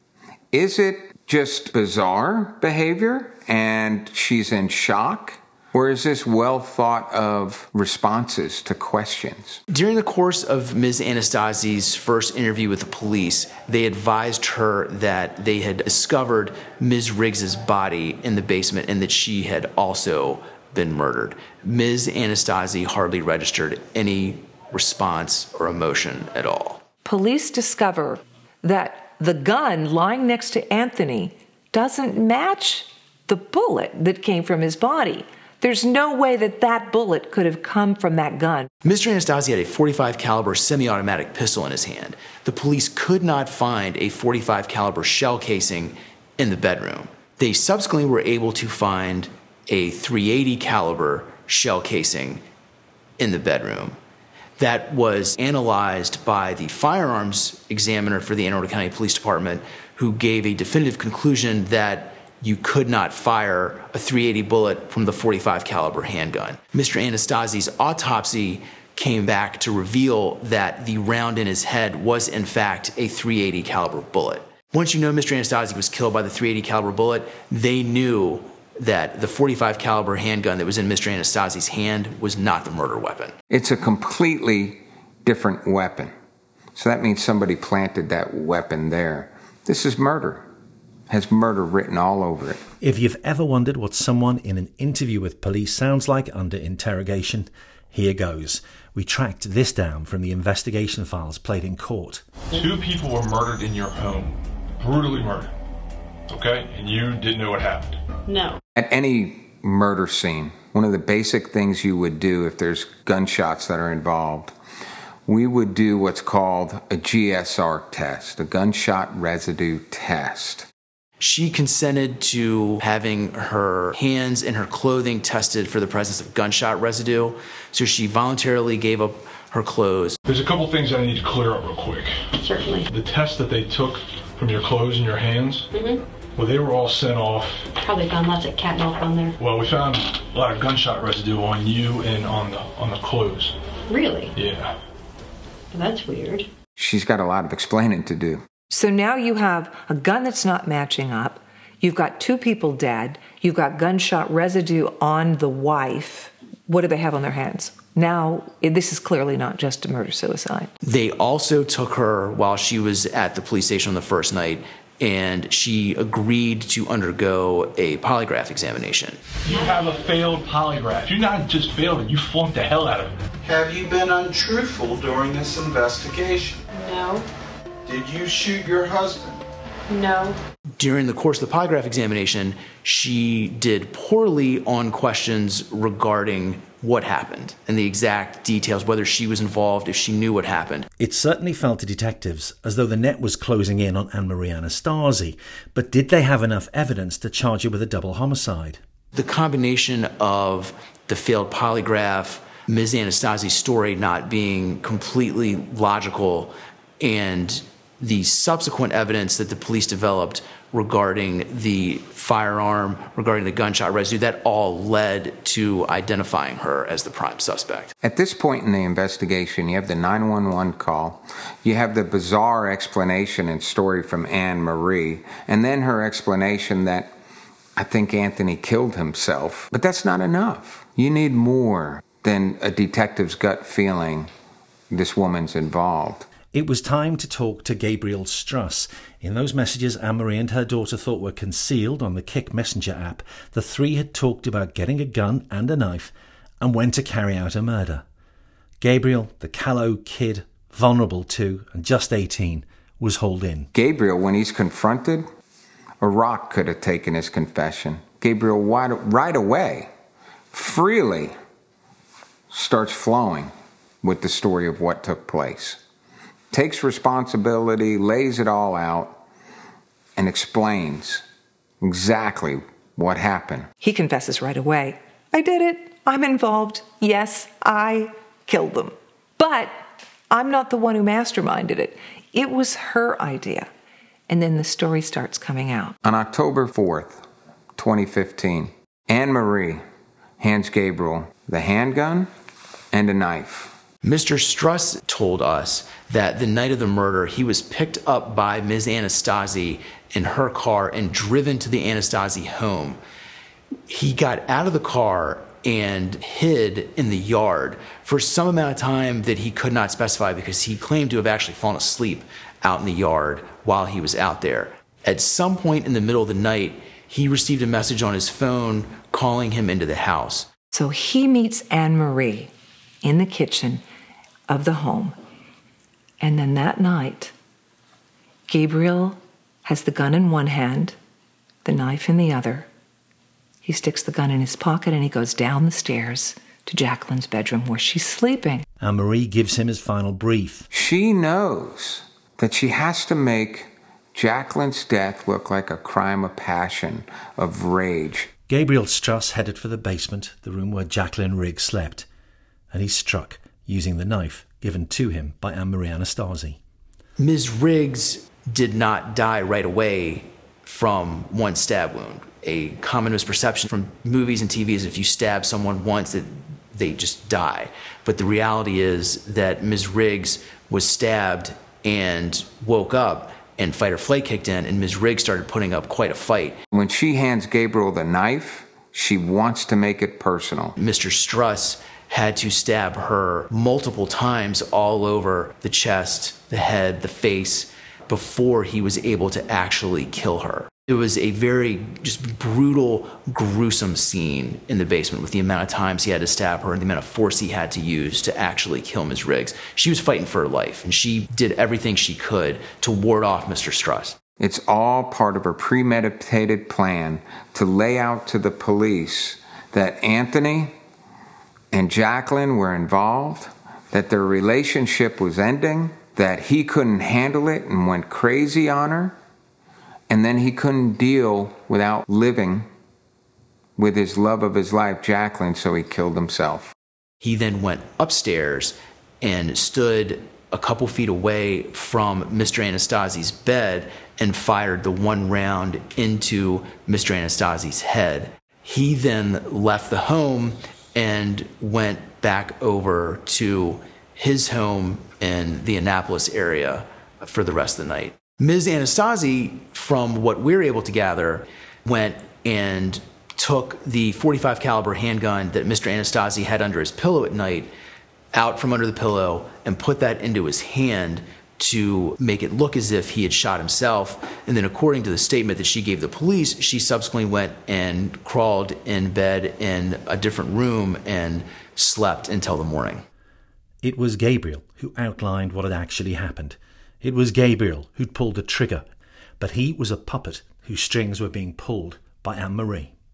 is it just bizarre behavior and she's in shock? Or is this well thought of responses to questions? During the course of Ms. Anastasi's first interview with the police, they advised her that they had discovered Ms. Riggs's body in the basement and that she had also been murdered. Ms. Anastasi hardly registered any response or emotion at all. Police discover that the gun lying next to Anthony doesn't match the bullet that came from his body. There's no way that that bullet could have come from that gun. Mr. Anastasi had a 45 caliber semi-automatic pistol in his hand. The police could not find a 45 caliber shell casing in the bedroom. They subsequently were able to find a 380 caliber shell casing in the bedroom that was analyzed by the firearms examiner for the Anne Arundel County Police Department who gave a definitive conclusion that you could not fire a 380 bullet from the 45 caliber handgun. Mr. Anastasi's autopsy came back to reveal that the round in his head was in fact a 380 caliber bullet. Once you know Mr. Anastasi was killed by the 380 caliber bullet, they knew that the 45 caliber handgun that was in Mr. Anastasi's hand was not the murder weapon. It's a completely different weapon. So that means somebody planted that weapon there. This is murder has murder written all over it. If you've ever wondered what someone in an interview with police sounds like under interrogation, here goes. We tracked this down from the investigation files played in court. Two people were murdered in your home, brutally murdered. Okay? And you didn't know what happened. No. At any murder scene, one of the basic things you would do if there's gunshots that are involved, we would do what's called a GSR test, a gunshot residue test. She consented to having her hands and her clothing tested for the presence of gunshot residue. So she voluntarily gave up her clothes. There's a couple things that I need to clear up real quick. Certainly. The test that they took from your clothes and your hands, Mm-hmm. well, they were all sent off. Probably found lots of cat milk on there. Well, we found a lot of gunshot residue on you and on the on the clothes. Really? Yeah. Well, that's weird. She's got a lot of explaining to do. So now you have a gun that's not matching up. You've got two people dead. You've got gunshot residue on the wife. What do they have on their hands? Now, this is clearly not just a murder suicide. They also took her while she was at the police station on the first night and she agreed to undergo a polygraph examination. You have a failed polygraph. You not just failed it, you flunked the hell out of it. Have you been untruthful during this investigation? No. Did you shoot your husband? No. During the course of the polygraph examination, she did poorly on questions regarding what happened and the exact details, whether she was involved, if she knew what happened. It certainly felt to detectives as though the net was closing in on Anne Marie Anastasi, but did they have enough evidence to charge her with a double homicide? The combination of the failed polygraph, Ms. Anastasi's story not being completely logical, and the subsequent evidence that the police developed regarding the firearm, regarding the gunshot residue, that all led to identifying her as the prime suspect. At this point in the investigation, you have the 911 call, you have the bizarre explanation and story from Anne Marie, and then her explanation that I think Anthony killed himself. But that's not enough. You need more than a detective's gut feeling this woman's involved. It was time to talk to Gabriel Struss. In those messages Anne Marie and her daughter thought were concealed on the Kik Messenger app, the three had talked about getting a gun and a knife and when to carry out a murder. Gabriel, the callow kid, vulnerable too, and just 18, was hauled in. Gabriel, when he's confronted, a rock could have taken his confession. Gabriel, right away, freely starts flowing with the story of what took place. Takes responsibility, lays it all out, and explains exactly what happened. He confesses right away I did it. I'm involved. Yes, I killed them. But I'm not the one who masterminded it. It was her idea. And then the story starts coming out. On October 4th, 2015, Anne Marie hands Gabriel the handgun and a knife. Mr. Struss told us that the night of the murder, he was picked up by Ms. Anastasi in her car and driven to the Anastasi home. He got out of the car and hid in the yard for some amount of time that he could not specify because he claimed to have actually fallen asleep out in the yard while he was out there. At some point in the middle of the night, he received a message on his phone calling him into the house. So he meets Anne Marie in the kitchen of the home. And then that night, Gabriel has the gun in one hand, the knife in the other. He sticks the gun in his pocket and he goes down the stairs to Jacqueline's bedroom where she's sleeping. Anne Marie gives him his final brief. She knows that she has to make Jacqueline's death look like a crime of passion, of rage. Gabriel Struss headed for the basement, the room where Jacqueline Riggs slept, and he struck using the knife given to him by Anne Marie Anastasi. Ms. Riggs did not die right away from one stab wound. A common misperception from movies and TV is if you stab someone once, that they just die. But the reality is that Ms. Riggs was stabbed and woke up and fight or flight kicked in, and Ms. Riggs started putting up quite a fight. When she hands Gabriel the knife, she wants to make it personal. Mr. Struss had to stab her multiple times all over the chest, the head, the face before he was able to actually kill her. It was a very just brutal, gruesome scene in the basement with the amount of times he had to stab her and the amount of force he had to use to actually kill Ms. Riggs. She was fighting for her life and she did everything she could to ward off Mr. Struss. It's all part of a premeditated plan to lay out to the police that Anthony and Jacqueline were involved, that their relationship was ending, that he couldn't handle it and went crazy on her and then he couldn't deal without living with his love of his life, Jacqueline, so he killed himself. He then went upstairs and stood a couple feet away from Mr. Anastasi's bed and fired the one round into Mr. Anastasi's head. He then left the home and went back over to his home in the Annapolis area for the rest of the night. Ms. Anastasi, from what we're able to gather, went and took the 45 caliber handgun that Mr. Anastasi had under his pillow at night out from under the pillow and put that into his hand to make it look as if he had shot himself. And then, according to the statement that she gave the police, she subsequently went and crawled in bed in a different room and slept until the morning. It was Gabriel who outlined what had actually happened. It was Gabriel who'd pulled the trigger, but he was a puppet whose strings were being pulled by Anne Marie.